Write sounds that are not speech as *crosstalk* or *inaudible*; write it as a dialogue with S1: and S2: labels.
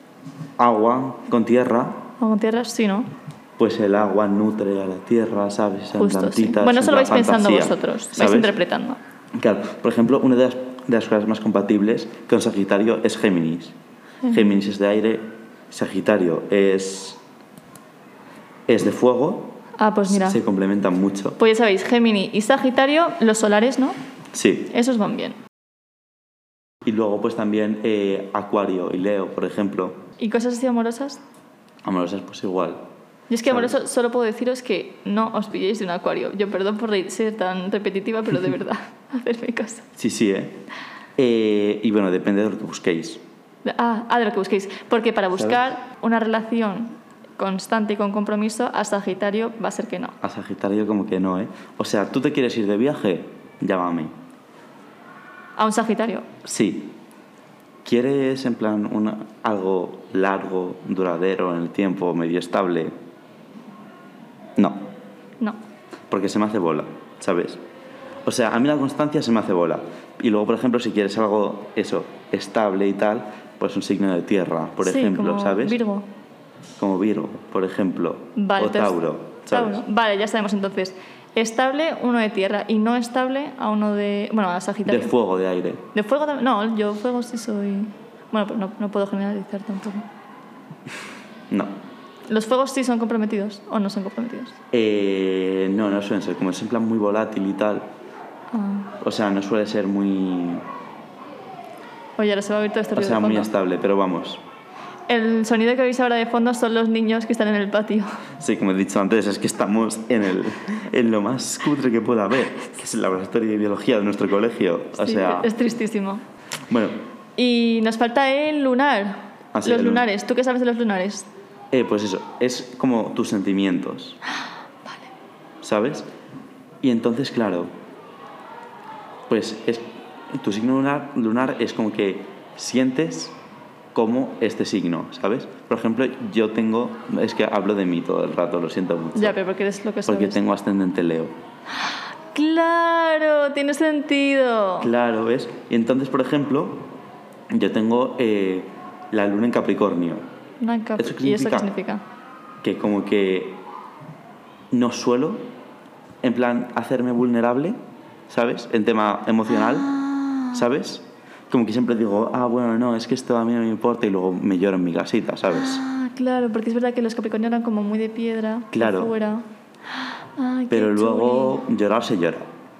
S1: agua con tierra,
S2: ¿O con tierra? Sí, ¿no?
S1: pues el agua nutre a la tierra, ¿sabes? En
S2: Justo, sí.
S1: plantitas,
S2: Bueno, eso
S1: en
S2: lo vais
S1: la
S2: pensando
S1: fantasía,
S2: vosotros, vais
S1: ¿sabes?
S2: interpretando.
S1: Claro, por ejemplo, una de las, de las cosas más compatibles con Sagitario es Géminis. Géminis es de aire, Sagitario es, es de fuego,
S2: Ah, pues mira.
S1: se complementan mucho.
S2: Pues ya sabéis, Gemini y Sagitario, los solares, ¿no?
S1: Sí,
S2: Esos van bien.
S1: y luego pues también eh, Acuario y Leo, por ejemplo,
S2: ¿Y cosas así amorosas?
S1: amorosas pues igual.
S2: Yo es que
S1: Claro.
S2: amoroso solo puedo deciros que no os pilléis de un acuario. Yo perdón por re- ser tan repetitiva, pero
S1: *laughs*
S2: de verdad, *laughs* hacerme caso.
S1: Sí, sí, ¿eh? Eh, y bueno, depende de lo que busquéis.
S2: Ah, ah, de lo que busquéis. Porque para buscar una relación constante y con compromiso, a Sagitario va a ser que no.
S1: A Sagitario como que no, ¿eh? O sea, ¿tú te quieres ir de viaje? Llámame.
S2: A un Sagitario.
S1: Sí. ¿Quieres en plan una- algo largo, duradero en el tiempo, medio estable? No,
S2: No.
S1: porque se me hace bola, ¿sabes? O sea, a mí la constancia se me hace bola. Y luego, por ejemplo, si quieres algo, eso, estable y tal, pues un signo de tierra, por
S2: Sí,
S1: ejemplo,
S2: como
S1: ¿sabes?
S2: Virgo.
S1: Como Virgo, por ejemplo.
S2: Vale,
S1: o
S2: entonces-
S1: Tauro, ¿sabes?
S2: Tauro. Vale, ya sabemos entonces. Estable, uno de tierra. Y no estable, a uno de. Bueno, a
S1: De
S2: Sagitario.
S1: fuego, de aire.
S2: De fuego también. No, yo fuego sí soy. Bueno, pero no, no puedo generalizar tampoco.
S1: No.
S2: ¿Los fuegos sí son comprometidos o no son comprometidos?
S1: Eh, no, no suelen ser. Como es en plan muy volátil y tal.
S2: Ah.
S1: O sea, no suele ser muy.
S2: Oye, ahora se va a oír todo este
S1: O
S2: ruido
S1: sea,
S2: de
S1: muy
S2: fondo.
S1: estable, pero vamos.
S2: El sonido que oís ahora de fondo son los niños que están en el patio.
S1: Sí, como he dicho antes, es que estamos en, el, en lo más cutre que pueda haber, que es el laboratorio de biología de nuestro colegio. O
S2: Sí,
S1: sea,
S2: Es tristísimo.
S1: bueno,
S2: Y nos falta el lunar.
S1: Ah, sí,
S2: los
S1: el lunar.
S2: lunares. ¿Tú qué sabes de los lunares?
S1: eh, pues eso, es como tus
S2: *gasps*
S1: sentimientos.
S2: Ah,
S1: Vale. ¿Sabes? Y entonces, claro, pues es, tu signo lunar, lunar es como que sientes como este signo, ¿sabes? Por ejemplo, yo tengo, es que hablo de mí todo el rato, lo siento mucho.
S2: Ya, pero porque eres lo que sabes.
S1: porque tengo ascendente Leo.
S2: Claro, tiene sentido.
S1: Claro, ¿ves? Y entonces, por ejemplo, yo tengo eh, la luna en Capricornio,
S2: Blanca.
S1: ¿Eso qué
S2: ¿Y eso qué
S1: significa?
S2: significa?
S1: que como que no suelo, en plan, hacerme vulnerable, ¿sabes? En tema emocional,
S2: Ah.
S1: ¿sabes? Como que siempre digo, ah, bueno, no, es que esto a mí no me importa y luego me lloro en mi casita, ¿sabes?
S2: Ah, claro, porque es verdad que los Capricornio eran como muy de piedra.
S1: Claro.
S2: Fuera. Ay, qué
S1: Pero luego
S2: chuli.
S1: llorar se llora.